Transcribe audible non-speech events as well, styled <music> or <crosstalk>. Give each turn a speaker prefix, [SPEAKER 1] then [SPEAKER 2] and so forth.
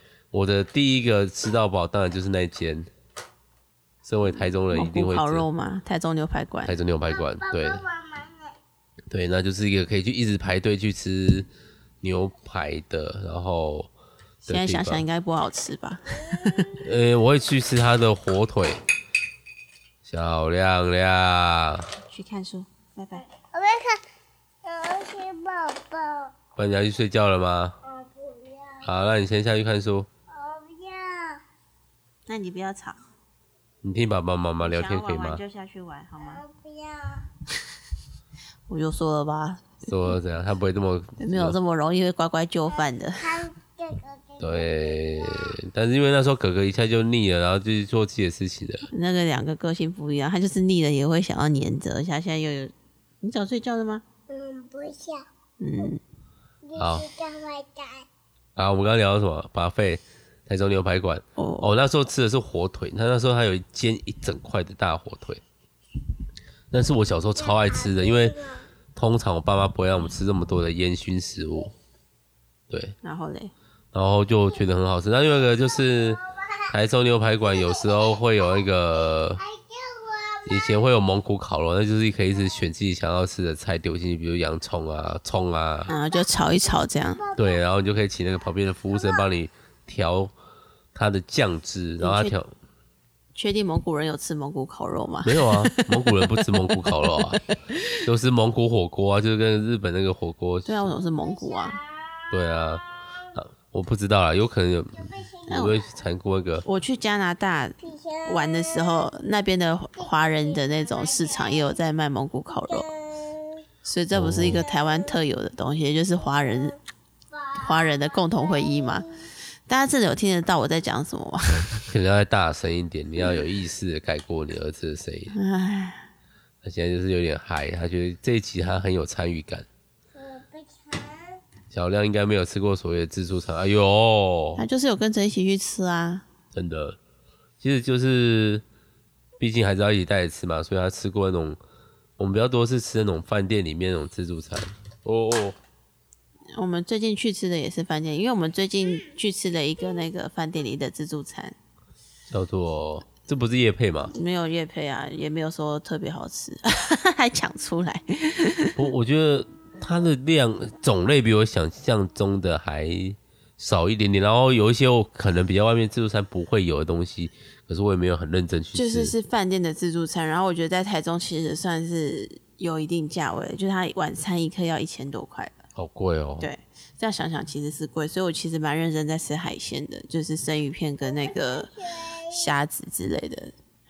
[SPEAKER 1] 我的第一个吃到饱当然就是那一间。身为台中人，一
[SPEAKER 2] 蒙
[SPEAKER 1] 定
[SPEAKER 2] 古
[SPEAKER 1] 会
[SPEAKER 2] 烤
[SPEAKER 1] 知
[SPEAKER 2] 肉嘛，台中牛排馆
[SPEAKER 1] 台，中牛排馆，
[SPEAKER 2] 啊
[SPEAKER 1] 对。
[SPEAKER 3] 爸爸妈妈
[SPEAKER 1] 对，那就是一个可以去一直排队去吃牛排的，然后
[SPEAKER 2] 现在想想应该不好吃吧？
[SPEAKER 1] 呃，我会去吃它的火腿。小亮亮，
[SPEAKER 2] 去看书，拜拜。
[SPEAKER 3] 我们看，我是宝宝，
[SPEAKER 1] 不然你要去睡觉了吗？
[SPEAKER 3] 我不要，
[SPEAKER 1] 好，那你先下去看书，
[SPEAKER 3] 我不要，
[SPEAKER 2] 那你不要吵，
[SPEAKER 1] 你听爸爸妈妈聊天可以
[SPEAKER 2] 想要玩
[SPEAKER 1] 吗
[SPEAKER 2] 玩？就下去玩好吗？
[SPEAKER 3] 我不要。
[SPEAKER 2] 我就说了吧，
[SPEAKER 1] 说怎样，他不会这么
[SPEAKER 2] 没有这么容易会乖乖就范的。
[SPEAKER 3] 看这个这个，
[SPEAKER 1] 对，但是因为那时候哥哥一下就腻了，然后就去做自己的事情了。
[SPEAKER 2] 那个两个个性不一样，他就是腻了也会想要黏着，而且他现在又有。你早睡觉了吗？
[SPEAKER 3] 嗯，不像，
[SPEAKER 2] 嗯，
[SPEAKER 3] 你
[SPEAKER 1] 好
[SPEAKER 3] 是干嘛的？
[SPEAKER 1] 啊，我们刚刚聊到什么？巴菲台中牛排馆。
[SPEAKER 2] 哦，
[SPEAKER 1] 哦，那时候吃的是火腿，他那时候还有一煎一整块的大火腿，那是我小时候超爱吃的，因为通常我爸妈不会让我们吃这么多的烟熏食物，对，
[SPEAKER 2] 然后嘞，
[SPEAKER 1] 然后就觉得很好吃。那另外一个
[SPEAKER 3] 哎
[SPEAKER 1] 就是台中牛排馆，有时候会有那个
[SPEAKER 3] 还叫我
[SPEAKER 1] 以前会有蒙古烤肉，那就是可以一直选自己想要吃的菜丢进去，比如洋葱啊、葱啊，
[SPEAKER 2] 然后就吵一吵这样，
[SPEAKER 1] 对，然后你就可以请那个旁边的服务生帮你调它的酱汁，然后他
[SPEAKER 2] 你确
[SPEAKER 1] 调。
[SPEAKER 2] 确定蒙古人有吃蒙古烤肉吗？
[SPEAKER 1] 没有啊，蒙古人不吃蒙古烤肉啊，都是蒙古火锅啊，就是跟日本那个火锅。
[SPEAKER 2] 对啊，我总是蒙古啊，
[SPEAKER 1] 对啊，啊我不知道啦，有可能有
[SPEAKER 3] 不行，
[SPEAKER 1] 有没有缠过那个
[SPEAKER 2] 我去加拿大
[SPEAKER 3] 皮箱
[SPEAKER 2] 玩的时候，那边的华人的那种市场也有在卖蒙古烤肉，
[SPEAKER 3] 嗯
[SPEAKER 2] 所以这不是一个台湾特有的东西，也就是华人华人的共同回忆嘛。大家真的有听得到我在讲什么吗？
[SPEAKER 1] 可能要再大声一点，你要有意识的改过你儿子的声音。
[SPEAKER 2] 唉，
[SPEAKER 1] 他现在就是有点嗨，他觉得这一集他很有参与感。
[SPEAKER 3] 我不馋，
[SPEAKER 1] 小亮应该没有吃过所谓的自助餐，哎呦
[SPEAKER 2] 他，就是有跟着一起去吃啊。
[SPEAKER 1] 真的，其实就是，毕竟还是要一起带着吃嘛，所以他吃过那种，我们比较多是吃那种饭店里面那种自助餐。哦哦，
[SPEAKER 2] 我们最近去吃的也是饭店，因为我们最近去吃了一个那个饭店里的自助餐，
[SPEAKER 1] 叫做这不是夜配吗？
[SPEAKER 2] 没有乐配啊，也没有说特别好吃， <laughs> 还讲出来。
[SPEAKER 1] 我我觉得它的量种类比我想象中的还少一点点，然后有一些我可能比较外面自助餐不会有的东西，可是我也没有很认真去吃。
[SPEAKER 2] 就是是饭店的自助餐，然后我觉得在台中其实算是有一定价位，就是它晚餐一客要一千多块了
[SPEAKER 1] 好贵哦。
[SPEAKER 2] 对，这样想想其实是贵，所以我其实蛮认真在吃海鲜的，就是生鱼片跟那个虾子之类的。